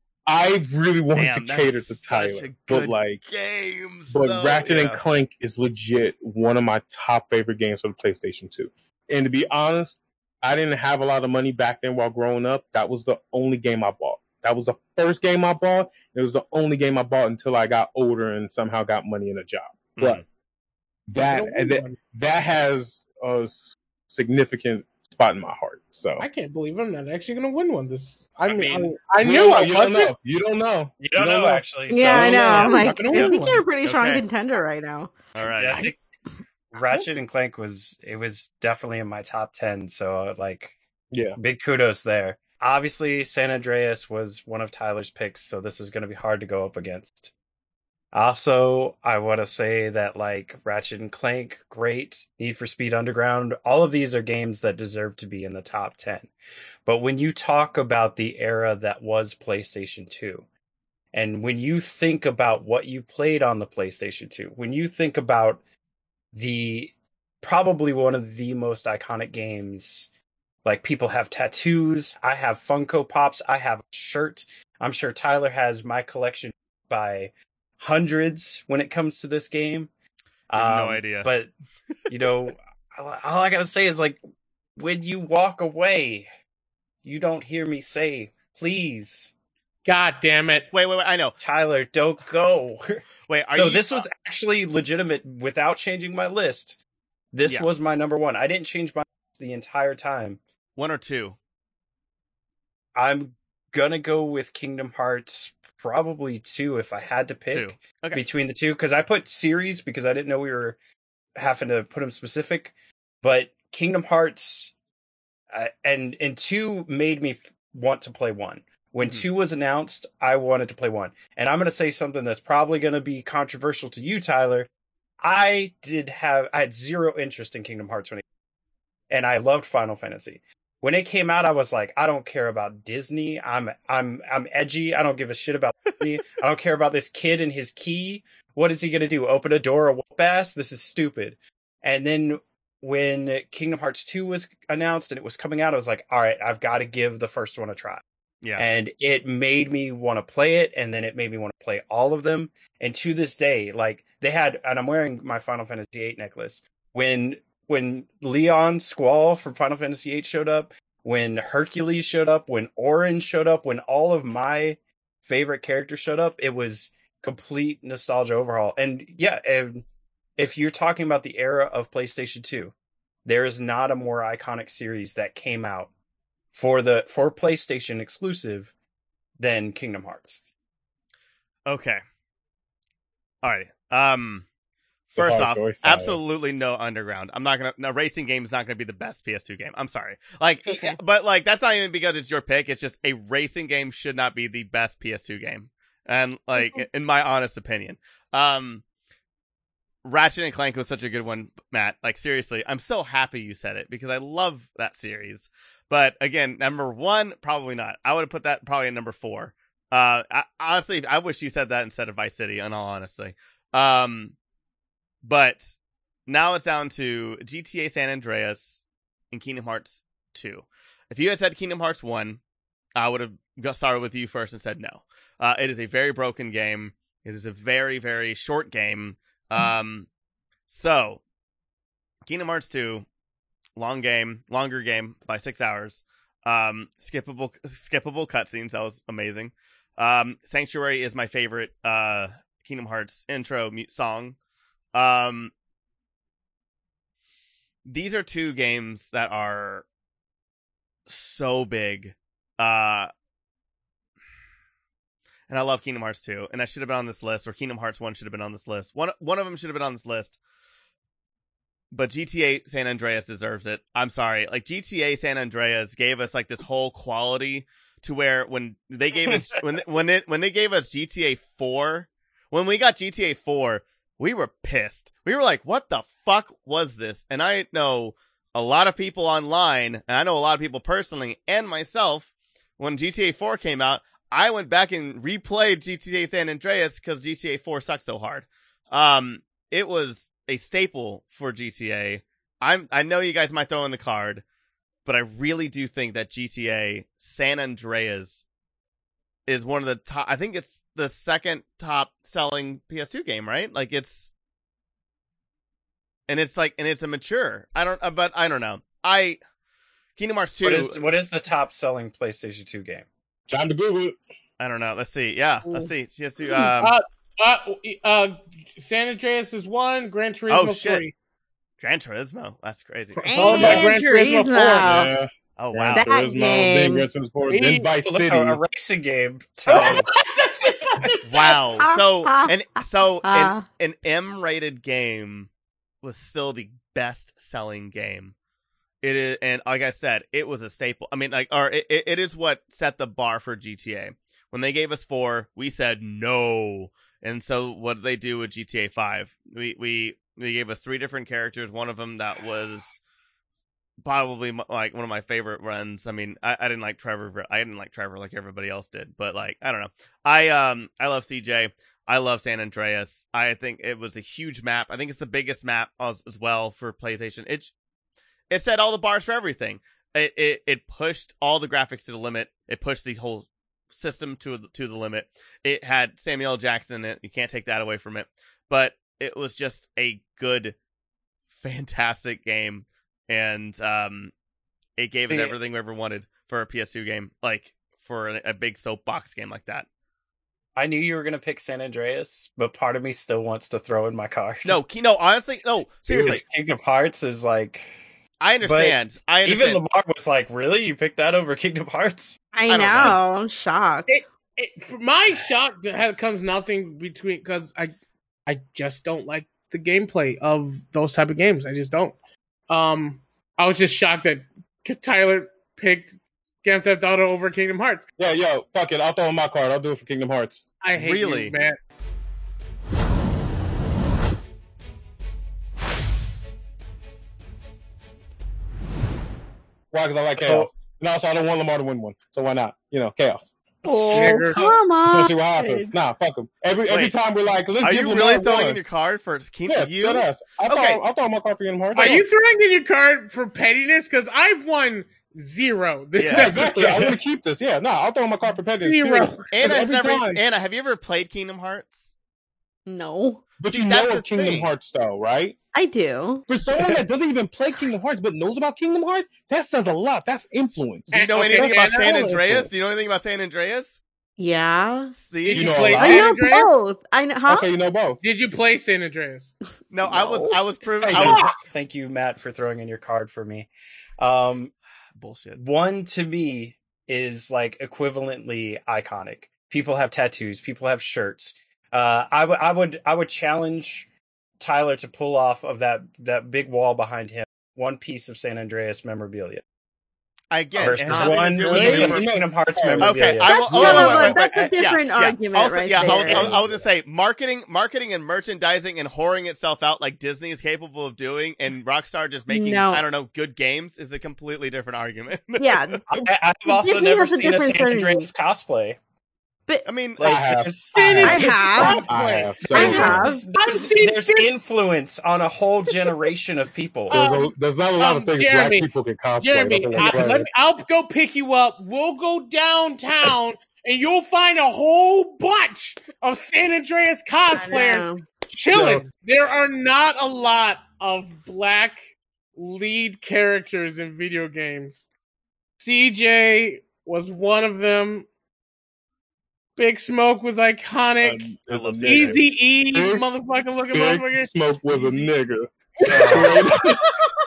I really want Damn, to cater to Tyler, but like, Games, but though. Ratchet and Yeah. Clank is legit one of my top favorite games for the PlayStation 2. And to be honest, I didn't have a lot of money back then while growing up. That was the only game I bought. That was the first game I bought. It was the only game I bought until I got older and somehow got money and a job. But Mhm. that that, that has a significant spot in my heart. So I can't believe I'm not actually going to win one. This, I, I mean, mean, I, I You knew don't know. I You don't wasn't. know. You don't know. you don't know, actually. so- yeah, I know. I'm I'm like, not gonna I think one. you're a pretty strong Okay. contender right now. All right. Yeah, I think Ratchet and Clank was it was definitely in my top ten. So like Yeah. big kudos there. Obviously, San Andreas was one of Tyler's picks, so this is going to be hard to go up against. Also, I want to say that like Ratchet and Clank, great. Need for Speed Underground, all of these are games that deserve to be in the top 10. But when you talk about the era that was PlayStation 2, and when you think about what you played on the PlayStation 2, when you think about the probably one of the most iconic games like people have tattoos. I have Funko Pops. I have a shirt. I'm sure Tyler has my collection by hundreds when it comes to this game. I have no Um, idea. But you know, all all I gotta say is like, when you walk away, you don't hear me say, "Please, God damn it. Wait, wait, wait. I know. Tyler, don't go." Wait, are so you, this was actually legitimate without changing my list. This Yeah. was my number one. I didn't change my list the entire time. One or two. I'm gonna go with Kingdom Hearts, probably two if I had to pick Okay. between the two. Because I put series because I didn't know we were having to put them specific. But Kingdom Hearts uh, and and two made me want to play one. When Mhm. two was announced, I wanted to play one. And I'm gonna say something that's probably gonna be controversial to you, Tyler. I did have I had zero interest in Kingdom Hearts when it and I loved Final Fantasy when it came out, I was like, I don't care about Disney. I'm I'm I'm edgy. I don't give a shit about Disney. I don't care about this kid and his key. What is he gonna do? Open a door or whoop ass? This is stupid. And then when Kingdom Hearts 2 was announced and it was coming out, I was like, all right, I've got to give the first one a try. Yeah. And it made me want to play it, and then it made me want to play all of them. And to this day, like they had, and I'm wearing my Final Fantasy VIII necklace. When when Leon Squall from Final Fantasy VIII showed up, when Hercules showed up, when Auron showed up, when all of my favorite characters showed up, it was complete nostalgia overhaul. And yeah, if you're talking about the era of PlayStation 2, there is not a more iconic series that came out for the for PlayStation exclusive than Kingdom Hearts. Okay. All right. Um, First off, absolutely no underground. I'm not gonna. No racing game is not gonna be the best PS2 game. I'm sorry. Like, Okay. but like that's not even because it's your pick. It's just a racing game should not be the best PS2 game, and like Okay. in my honest opinion, um, Ratchet and Clank was such a good one, Matt. Like seriously, I'm so happy you said it because I love that series. But again, number one, probably not. I would have put that probably at number four. Uh, I, honestly, I wish you said that instead of Vice City. In all honesty, um, but now it's down to GTA San Andreas and Kingdom Hearts 2. If you had said Kingdom Hearts 1, I would have got started with you first and said no. Uh, it is a very broken game. It is a very, very short game. Um, so, Kingdom Hearts 2, long game, longer game by six hours. Um, skippable, skippable cutscenes. That was amazing. Um, Sanctuary is my favorite, uh, Kingdom Hearts intro mu- song. Um, these are two games that are so big. Uh, and I love Kingdom Hearts 2, and that should have been on this list, or Kingdom Hearts 1 should have been on this list. One one of them should have been on this list. But GTA San Andreas deserves it. I'm sorry. Like GTA San Andreas gave us like this whole quality to where when they gave us when when it when they gave us GTA 4, when we got GTA 4, we were pissed. We were like, "What the fuck was this?" And I know a lot of people online, and I know a lot of people personally, and myself. When GTA 4 came out, I went back and replayed GTA San Andreas because GTA 4 sucked so hard. Um, it was a staple for GTA. I'm I know you guys might throw in the card, but I really do think that GTA San Andreas is one of the top. I think it's the second top selling PS2 game, right? Like it's, and it's like, and it's a mature. I don't, uh, but I don't know. I Kingdom Hearts two. What is what is the top selling PlayStation 2 game? Time to Google it. I don't know. Let's see. Yeah, let's see. She has to. Um, uh, uh, uh, San Andreas is one. Gran Turismo Oh, shit. three. Gran Turismo. That's crazy. Followed by Gran Turismo four. Turismo. Yeah. Oh wow. That Turismo, then game. Gran Turismo 4, then Vice Look, City. a, a racing game. Time. Wow. Ah, So ah, and so ah. an, an M-rated game was still the best-selling game. It is, and like I said, it was a staple. I mean, like, or it, it, it is what set the bar for GTA. When they gave us four, we said no. And so, what did they do with GTA Five? We we they gave us three different characters. One of them that was probably like one of my favorite runs. I mean, I, I didn't like Trevor. I didn't like Trevor like everybody else did, but like I don't know. I um I love CJ. I love San Andreas. I think it was a huge map. I think it's the biggest map as, as well for PlayStation. It it set all the bars for everything. It, it it pushed all the graphics to the limit. It pushed the whole system to to the limit. It had Samuel. Jackson in it. You can't take that away from it. But it was just a good, fantastic game, and um, it gave us everything we ever wanted for a PS2 game, like for a, a big soapbox game like that. I knew you were gonna pick San Andreas, but part of me still wants to throw in my card. No, no, honestly, no, seriously, Because Kingdom Hearts is like I understand. I understand. even Lamar was like, "Really? You picked that over Kingdom Hearts?" I, don't know. know. I'm shocked. It- It, for my shock comes nothing between because I I just don't like the gameplay of those type of games. I just don't. Um, I was just shocked that Tyler picked Grand Theft Auto over Kingdom Hearts. Yeah, yo, fuck it. I'll throw in my card. I'll do it for Kingdom Hearts. I hate Really? you, man. Why? Because I like chaos. And also, I don't want Lamar to win one. So why not? You know, chaos. Oh, come on. let's see what happens. Nah, fuck him. Every every time we're like, let's Are give you really throwing one. in your card for Kingdom? Yeah, you? dead ass. I'll, Okay. throw, I'll throw my card for Kingdom Hearts. Are you throwing in your card for pettiness? Because I've won zero. This Yeah, Yeah, exactly. I want to keep this. Yeah, no, I'll throw my card for pettiness. Zero. period. Anna has Every never. time. Anna, have you ever played Kingdom Hearts? No, But See, you know of Kingdom thing. Hearts, though, right? I do. For someone that doesn't even play Kingdom Hearts but knows about Kingdom Hearts, that says a lot. That's influence. Do you know anything okay, about Anna, San hold on. Andreas? Do you know anything about San Andreas? Yeah. See, Did You you, know a play lot. I know Andreas? both. I know, huh? Okay, you know both. Did you play San Andreas? no, I was, I was proving. Hey, I was, Thank you, Matt, for throwing in your card for me. Um, bullshit. one to me is like equivalently iconic. People have tattoos. People have shirts. Uh, I would, I would, I would challenge Tyler to pull off of that that big wall behind him one piece of San Andreas memorabilia Again, versus it has one to piece the of Kingdom Hearts Okay, memorabilia. Okay, I will. That's oh, kind wait, of wait, a- that's a wait, yeah, different yeah. argument Also, right yeah, I was, I there. was- I was just say marketing, marketing and merchandising and whoring itself out like Disney is capable of doing, and Rockstar just making No. I don't know good games is a completely different argument. Yeah, I, I've also Disney never has a seen a San. Andreas cosplay. I mean, Like, I have. there's- I have. I have. I have. So I there's- have. There's, I've seen there's influence on a whole generation of people. There's, a, there's not a lot um, of things Jeromy, black people can cosplay. Jeromy, I, let me, I'll go pick you up. We'll go downtown, and you'll find a whole bunch of San Andreas cosplayers know. chilling. There are not a lot of black lead characters in video games. CJ was one of them. Big Smoke was iconic. Um, there's a love nigga. Easy E, Big- motherfucking looking Big motherfucker. Smoke was a nigga. Uh,